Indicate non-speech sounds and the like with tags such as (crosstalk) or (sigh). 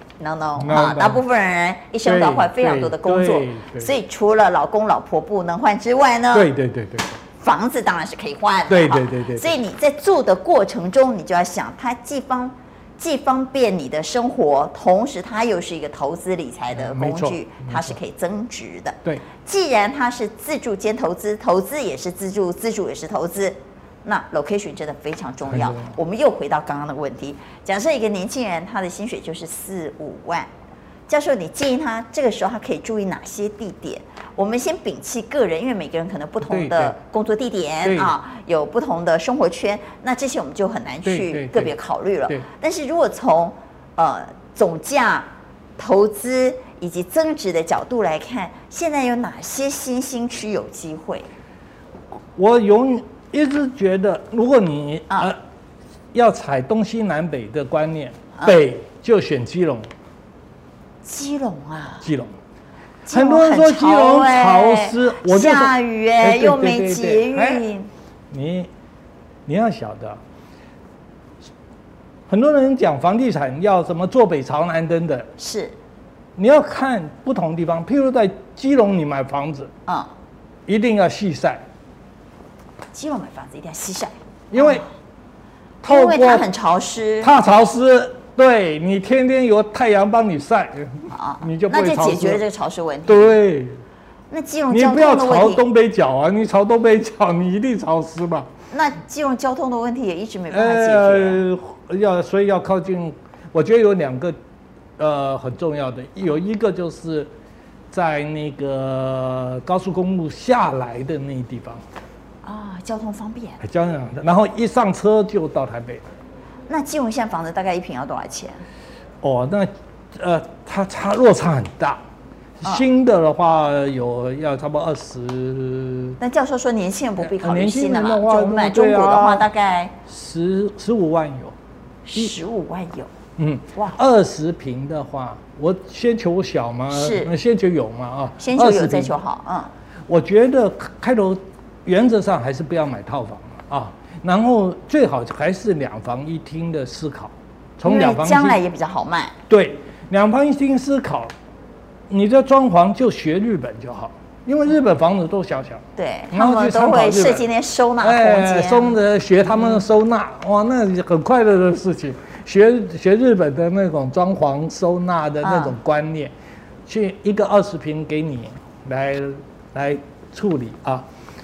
No no 没啊办，法大部分人一生都要换非常多的工作对对，对所以除了老公老婆不能换之外呢，对对对对，房子当然是可以换的，对哈对对对对所以你在住的过程中，你就要想，它既方既方便你的生活，同时它又是一个投资理财的嗯没工错具，没它错是可以增值的。对，既然它是自住兼投资，投资也是自住，自住也是投资，那 location 真的非常重要很重要。我们又回到刚刚的问题，假设一个年轻人他的薪水就是四五万，教授你建议他这个时候他可以注意哪些地点？我们先摒弃个人，因为每个人可能不同对对的工作地点对啊，有不同的生活圈，那这些我们就很难对对去对个别考虑了对。但是如果从呃总价、投资以及增值的角度来看，现在有哪些新兴区有机会？我永远一直觉得，如果你啊呃要采东西南北的观念啊，北就选基隆，基隆啊，基隆。基隆很多人说潮基隆欸潮湿我就说下雨哎哎、对又对没对捷对哎运，你你要晓得，很多人讲房地产要什么坐北朝南等等，是，你要看不同地方。譬如在基隆，你买房子嗯，一定要细晒，基隆买房子一定要西晒，因为哦透因为它过很潮湿。怕潮湿，对你天天有太阳帮你晒，你就不啊那会就潮解决了这湿。个潮湿问题。对，那基隆你哦交不要通的朝问题，东北角啊，你朝东北角，你一定潮湿嘛。那基隆交通的问题也一直 (laughs) 没办法解决。啊呃，要所以要靠近，我觉得有两个呃很重要的，有一个就是在那个高速公路下来的那地方，哎啊，交通方便。江南，然后一上车就到台北。那基隆现在房子大概一平要多少钱？哦，那呃，它差落差很大。啊新的的话有要差不多二十那教授说年轻人不必考虑呃年轻新的人嘛，就的话我们买中对啊国的话大概十十五万有，十五万有。嗯，哇二十平的话，我先求小嘛，是呃先求有嘛啊，先求有20再平求好，嗯，我觉得开头原则上还是不要买套房嘛啊，然后最好还是两房一厅的思考，从因两为房将来一也比较好卖。对两房一厅思考，你的装潢就学日本就好，因为日本房子都小小，对，他然后们去参都考会日设本计那些收纳空间。松的哎学他们的收纳，嗯哇，那很快乐的事情。学学日本的那种装潢收纳的那种观嗯念，去一个二十平给你来来处理啊。